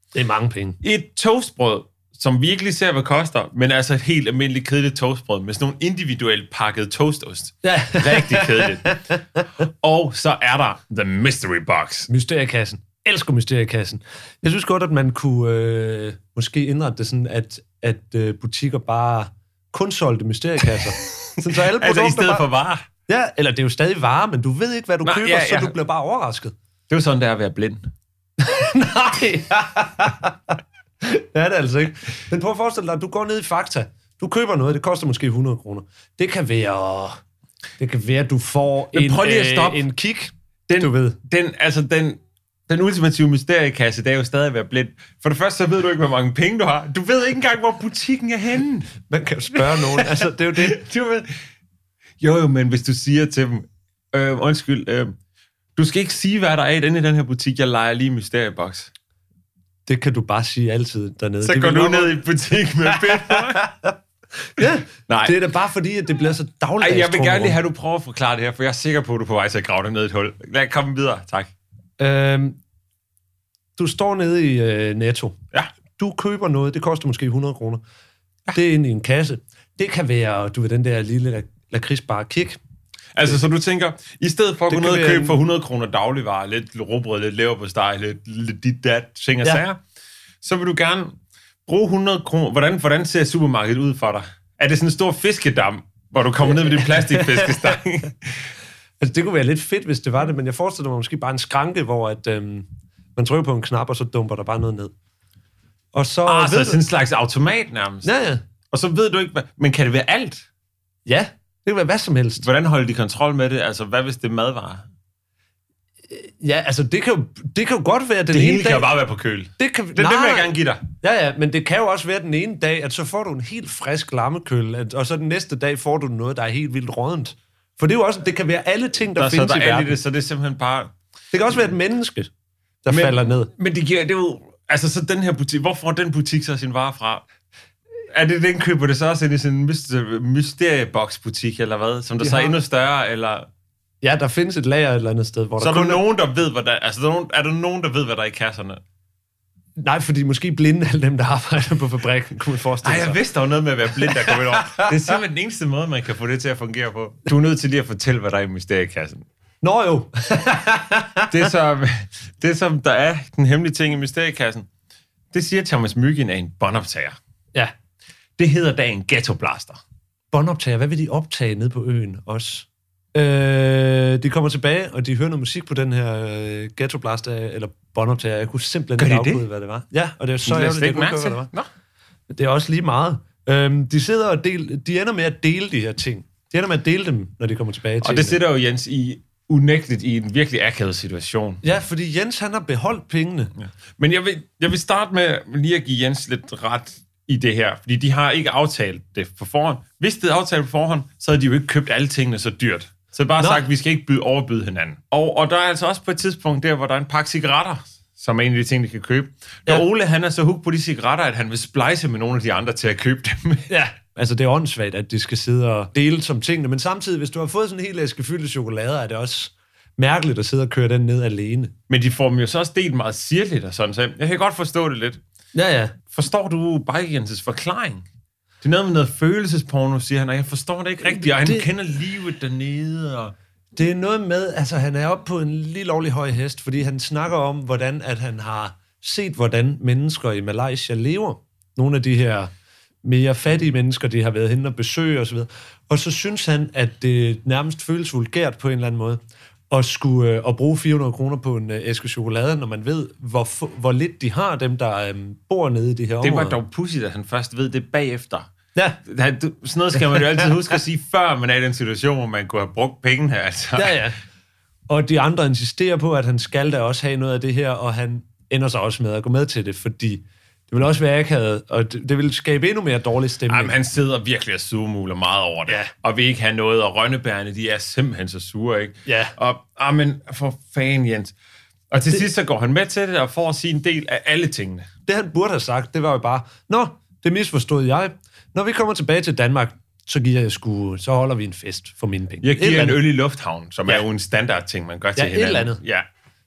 Det er mange penge. Et toastbrød, som vi ikke lige ser, hvad koster, men altså et helt almindeligt kedeligt toastbrød med sådan nogle individuelt pakket toastost. Ja. Rigtig kedeligt. Og så er der The Mystery Box. Mysteriekassen. Elsker mysteriekassen. Jeg synes godt, at man kunne øh, måske indrette det sådan, at, at øh, butikker bare kun solgte mysteriekasser. sådan, så alle Altså produkter i stedet bare... for varer. Ja, eller det er jo stadig varer, men du ved ikke, hvad du Nå, køber, ja, så ja. du bliver bare overrasket. Det er jo sådan, det er at være blind. Nej. det er det altså ikke. Men prøv at forestille dig, at du går ned i Fakta. Du køber noget, det koster måske 100 kroner. Det kan være... Det kan være, at du får Men en, prøv lige at øh, stoppe. en kick, Den- du ved. den, altså den, den ultimative mysteriekasse, det er jo stadig at være blind. For det første, så ved du ikke, hvor mange penge du har. Du ved ikke engang, hvor butikken er henne. Man kan jo spørge nogen. Altså, det er jo det. Du ved, jo, jo, men hvis du siger til dem, øh, undskyld, øh, du skal ikke sige, hvad der er i den, i den her butik. Jeg leger lige mysterieboks. Det kan du bare sige altid dernede. Så det går vil du nok- ned i butikken med Peter. Ja, Nej. det er da bare fordi, at det bliver så dagligdags. Ej, jeg vil gerne trummerum. lige have, at du prøver at forklare det her, for jeg er sikker på, at du er på vej til at grave dig ned i et hul. Lad komme videre, tak. Øhm, du står nede i øh, Netto. Ja. Du køber noget, det koster måske 100 kroner. Ja. Det er inde i en kasse. Det kan være, du ved, den der lille lak- lakridsbar kik. Altså, så du tænker, i stedet for at Det gå kan ned og være købe en- for 100 kroner dagligvarer, lidt råbrød, lidt leverpostej, lidt, lidt dit dat, ting og Ja. ja. sager, så vil du gerne bruge 100 kroner. Hvordan, hvordan ser supermarkedet ud for dig? Er det sådan en stor fiskedam, hvor du kommer ned med din plastikfiskestang? Altså, det kunne være lidt fedt, hvis det var det, men jeg forestiller mig måske bare en skranke, hvor at, øhm, man trykker på en knap, og så dumper der bare noget ned. Og så... ah, så ved sådan du, en slags automat nærmest. Ja. ja, ja. Og så ved du ikke, hvad, men kan det være alt? ja, det kan være hvad som helst. Hvordan holder de kontrol med det? Altså, hvad hvis det er madvarer? Ja, altså, det kan jo, det kan jo godt være den Det ene hele dag... kan jo bare være på køl. Det, det kan, det, det vil jeg gerne give dig. Ja, ja, men det kan jo også være den ene dag, at så får du en helt frisk lammekøl, at- og så den næste dag får du noget, der er helt vildt rådent. For det er jo også, det kan være alle ting, der, Der, der så findes der i er verden. alt i det, Det. så det er simpelthen bare... det kan også være et menneske, der men, falder ned. Men det giver, det er jo, altså så den her butik, hvor får den butik så sin vare fra? Er det den, køber det så også ind i sådan en myster- mysteriebox-butik, eller hvad? Som der De så er har- endnu større, eller... Ja, der findes et lager et eller andet sted, hvor Så er der der kun... nogen, der ved, hvad der... Altså, der er, nogen, er der nogen, der ved, hvad der er i kasserne? Nej, fordi måske blinde alle dem, der arbejder på fabrikken, kunne man Nej, forestille sig. jeg vidste, der var noget med at være blind, der kom ind over. Det er simpelthen den eneste måde, man kan få det til at fungere på. Du er nødt til lige at fortælle, hvad der er i mysteriekassen. Nå jo, det, som, det, som der er den hemmelige ting i mysteriekassen, det siger Thomas Myggen er en båndoptager. ja. Det hedder da en ghettoblaster. Båndoptager, hvad vil de optage nede på øen også? Øh, de kommer tilbage, og de hører noget musik på den her øh, Ghetto Blast, af- eller båndoptager. Jeg kunne simpelthen Gør ikke de det? afkode, hvad det var. Ja, og det er så Lad os ærgerligt, slet jeg ikke kunne ikke mærke høre, til. hvad det var. Nå. Det er også lige meget. Øhm, de sidder og del, de ender med at dele de her ting. De ender med at dele dem, når de kommer tilbage til Og det sætter jo Jens i unægteligt i en virkelig akavet situation. Ja, fordi Jens han har beholdt pengene. Ja. Men jeg vil, jeg vil starte med lige at give Jens lidt ret i det her, fordi de har ikke aftalt det på forhånd. Hvis det er aftalt på forhånd, så havde de jo ikke købt alle tingene så dyrt. Så bare Nå. Nå. sagt, vi skal ikke byde, overbyde hinanden. Og, og der er altså også på et tidspunkt der, hvor der er en pakke cigaretter, som er en af de ting, de kan købe. Når Ja. ja. Ole han er så hooked på de cigaretter, at han vil splice med nogle af de andre til at købe dem. ja. Altså, det er åndssvagt, at de skal sidde og dele som tingene, men samtidig, hvis du har fået sådan en hel æske fyldte chokolader, er det også mærkeligt at sidde og køre den ned alene. Men de får dem jo så også delt meget sirligt og sådan, så jeg kan godt forstå det lidt. Ja, ja. forstår du bare Jens' forklaring? Det er noget med noget følelsesporno, siger han, og jeg forstår det ikke rigtigt, og han Det- det... kender livet dernede. Og... Det er noget med, altså han er oppe på en lige lovlig høj hest, fordi han snakker om, hvordan at han har set, hvordan mennesker i Malaysia lever. Nogle af de her mere fattige mennesker, de har været henne og besøge osv. Og så synes han, at det nærmest føles vulgært på en eller anden måde, at, skulle, øh, at bruge 400 kroner på en øh, æske chokolade, når man ved, hvor, få- hvor lidt de har, dem der øh, bor nede i de her Det områder. var dog pudsigt, at han først ved det bagefter. Ja, Han- du- Sådan noget skal man jo altid huske at sige, før man er i den situation, hvor man kunne have brugt penge her. Altså. Ja, ja. Og de andre insisterer på, at han skal da også have noget af det her, og han ender sig også med at gå med til det, fordi det vil også være akavet, og det, det vil skabe endnu mere dårlig stemning. Jamen, han sidder virkelig og surmuler meget over det, Ja. ja. og vil ikke have noget, og rønnebærne, de er simpelthen så sure, ikke? Ja. Og, amen, for fanden, Jens. Og til det... sidst så går han med til det, og får sin del af alle tingene. Det han burde have sagt, det var jo bare, Nå, det misforstod jeg. Når vi kommer tilbage til Danmark, så giver jeg sgu, så holder vi en fest for mine penge. Jeg Et eller giver en andet. øl i lufthavnen, som Ja. ja. er jo en standard ting, man gør til et hinanden. eller andet. Ja,